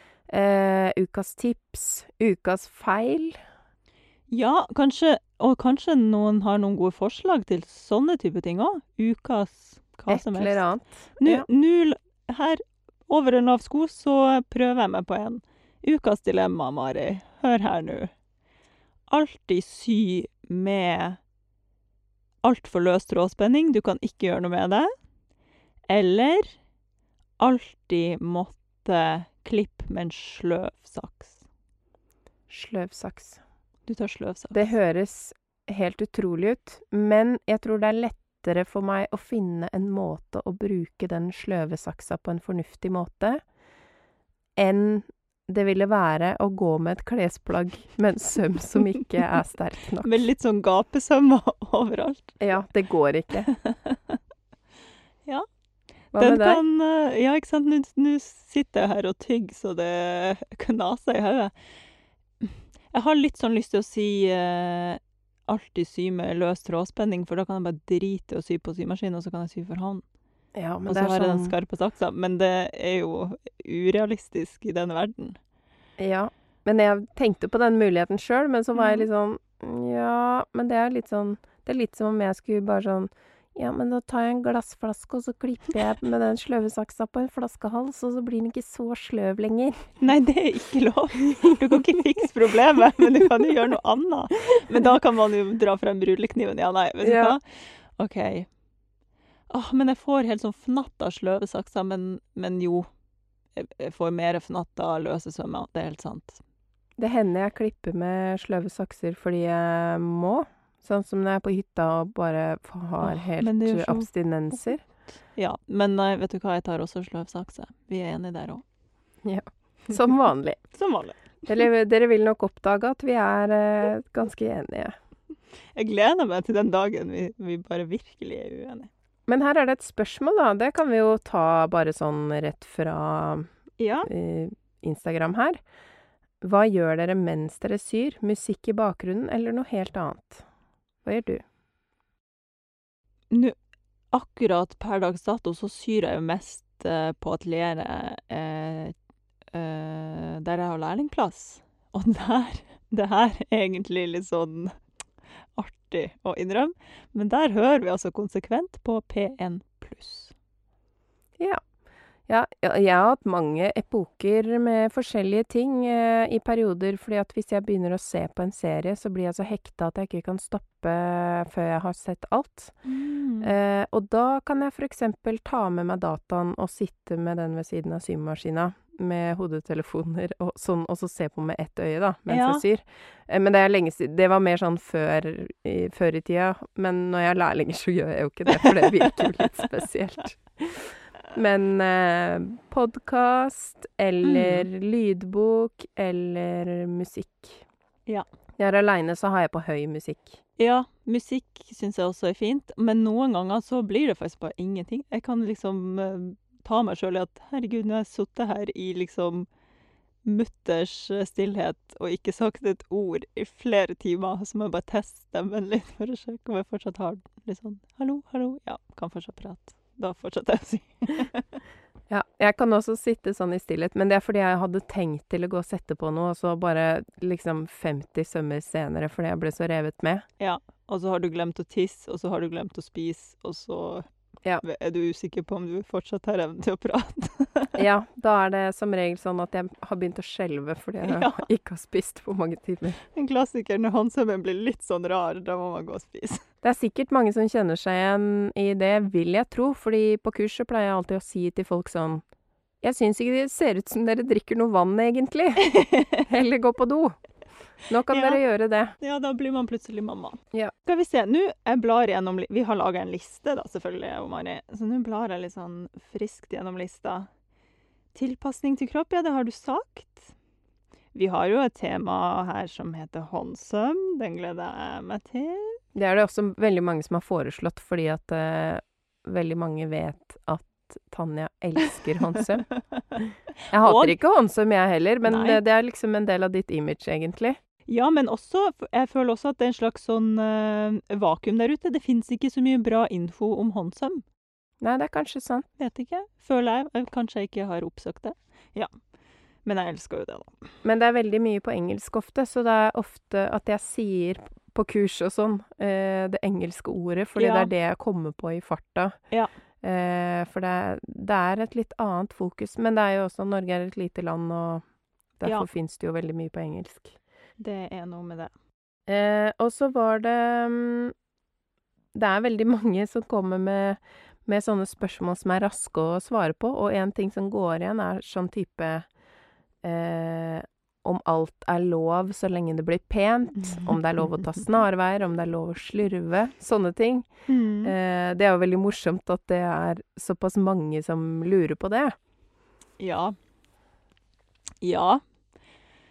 Eh, ukas tips, ukas feil. Ja, kanskje Og kanskje noen har noen gode forslag til sånne type ting òg? Ukas hva Et som helst. eller annet. Nå, Ja. her over en lav sko så prøver jeg meg på en. Ukas dilemma, Mari. Hør her nå. Alltid sy med altfor løs trådspenning, du kan ikke gjøre noe med det. Eller alltid måtte klippe med en sløv saks. Sløv saks. Du tar sløv saks. Det høres helt utrolig ut, men jeg tror det er lettere for meg å finne en måte å bruke den sløve saksa på en fornuftig måte, enn det ville være å gå med et klesplagg med en søm som ikke er sterk nok. Med litt sånn gapesømmer overalt. Ja, det går ikke. Ja. Hva Den med deg? kan eh, Ja, ikke sant. Nå, nå sitter jeg her og tygger så det knaser i hodet. Jeg har litt sånn lyst til å si eh, alltid sy med løs trådspenning, for da kan jeg bare drite i å sy på symaskinen, og så kan jeg sy for hånd. Ja, men Og så har jeg den sånn skarpe saksa. Men det er jo urealistisk i denne verden. Ja. Men jeg tenkte på den muligheten sjøl, men så var jeg Mhm. litt sånn Ja, men det er litt sånn Det er litt som om jeg skulle bare sånn Ja, men da tar jeg en glassflaske, og så klipper jeg med den sløve saksa på en flaskehals, og så blir den ikke så sløv lenger. Nei, det er ikke lov. Du kan ikke fikse problemet, men du kan jo gjøre noe annet. Men da kan man jo dra frem rullekniven. Ja, nei, vet du Ja. hva? OK. Åh, men jeg får helt sånn fnatt av sløve sakser, men, men jo. Jeg jeg får mer fnatt av løse svømmer. det er helt sant. Det hender jeg klipper med sløve sakser fordi jeg må. Sånn som når jeg er på hytta og bare har Åh, helt det gjør eh, så abstinenser. Ja, men nei, vet du hva, jeg tar også sløv sakse. Vi er enige der òg. Som vanlig. Som vanlig. Dere, dere vil nok oppdage at vi er eh, ganske enige. Jeg gleder meg til den dagen vi, vi bare virkelig er uenige. Men her er det et spørsmål, da. Det kan vi jo ta bare sånn rett fra Ja. uh, Instagram her. Hva gjør dere mens dere syr? Musikk i bakgrunnen eller noe helt annet? Hva gjør du? Nå, akkurat per dags dato så syr jeg jo mest uh, på atelieret uh, der jeg har lærlingplass. Og der Det her er egentlig litt sånn artig å innrømme, men der hører vi altså konsekvent på P1 pluss. Ja. Ja, ja, jeg har hatt mange epoker med forskjellige ting eh, i perioder, fordi at hvis jeg begynner å se på en serie, så blir jeg så hekta at jeg ikke kan stoppe før jeg har sett alt. Eh, og da kan jeg eksempel ta med meg dataen og sitte med den ved siden av symaskina med hodetelefoner og sånn, og så se på med ett øye, da, mens Ja. jeg syr. Eh, men det er lenge siden Det var mer sånn før i, før i tida. Men når jeg er lærlinger, så gjør jeg jo ikke det, for det virker jo litt spesielt. Men eh, podkast eller lydbok eller musikk. Ja. Jeg er aleine, så har jeg på høy musikk. Ja, musikk syns jeg også er fint, men noen ganger så blir det faktisk bare ingenting. Jeg kan liksom eh, ta meg sjøl i at herregud, nå har jeg sittet her i liksom mutters eh, stillhet og ikke sagt et ord i flere timer, så må jeg bare teste stemmen litt for å sjekke om jeg fortsatt har den litt sånn hallo, hallo, ja, kan fortsatt prate. Da fortsetter jeg å si. Ja, jeg kan også sitte sånn i stillhet, men det er fordi jeg hadde tenkt til å gå og sette på noe, og så bare liksom 50 sømmer senere fordi jeg ble så revet med. Ja, og så har du glemt å tisse, og så har du glemt å spise, og så Ja. er du usikker på om du fortsatt har evnen til å prate. Ja, da er det som regel sånn at jeg har begynt å skjelve fordi jeg Ja. ikke har spist på mange timer. En klassiker når håndsømmen blir litt sånn rar, da må man gå og spise. Det er sikkert mange som kjenner seg igjen i det, vil jeg tro, fordi på kurs så pleier jeg alltid å si til folk sånn Jeg syns ikke det ser ut som dere drikker noe vann, egentlig. Heller gå på do. Nå kan Ja. dere gjøre det. Ja, da blir man plutselig mamma. Ja. Skal vi se, nå jeg blar gjennom Vi har laga en liste, da, selvfølgelig, Omari. Mari. Så nå blar jeg litt sånn friskt gjennom lista. Tilpasning til kropp, ja, det har du sagt. Vi har jo et tema her som heter håndsøm. Den gleder jeg meg til. Det er det også veldig mange som har foreslått, fordi at uh, veldig mange vet at Tanja elsker håndsøm. Jeg hater Og- ikke håndsøm, jeg heller, men det, det er liksom en del av ditt image, egentlig. Ja, men også Jeg føler også at det er en slags sånn uh, vakuum der ute. Det fins ikke så mye bra info om håndsøm. Nei, det er kanskje sant. Vet ikke. Føler jeg. Eh, Kanskje jeg ikke har oppsøkt det. Ja. Men jeg elsker jo det, da. Men det er veldig mye på engelsk ofte, så det er ofte at jeg sier på kurs og sånn eh, det engelske ordet, fordi Ja. det er det jeg kommer på i farta. Ja. Eh, for det, er- det er et litt annet fokus. Men det er jo også Norge er et lite land, og derfor Ja. fins det jo veldig mye på engelsk. Det er noe med det. Eh, og så var det mm, Det er veldig mange som kommer med, med sånne spørsmål som er raske å svare på, og en ting som går igjen, er sånn type eh, om alt er lov så lenge det blir pent, om det er lov å ta snarveier, om det er lov å slurve, sånne ting. Eh, det er jo veldig morsomt at det er såpass mange som lurer på det. Ja. Ja.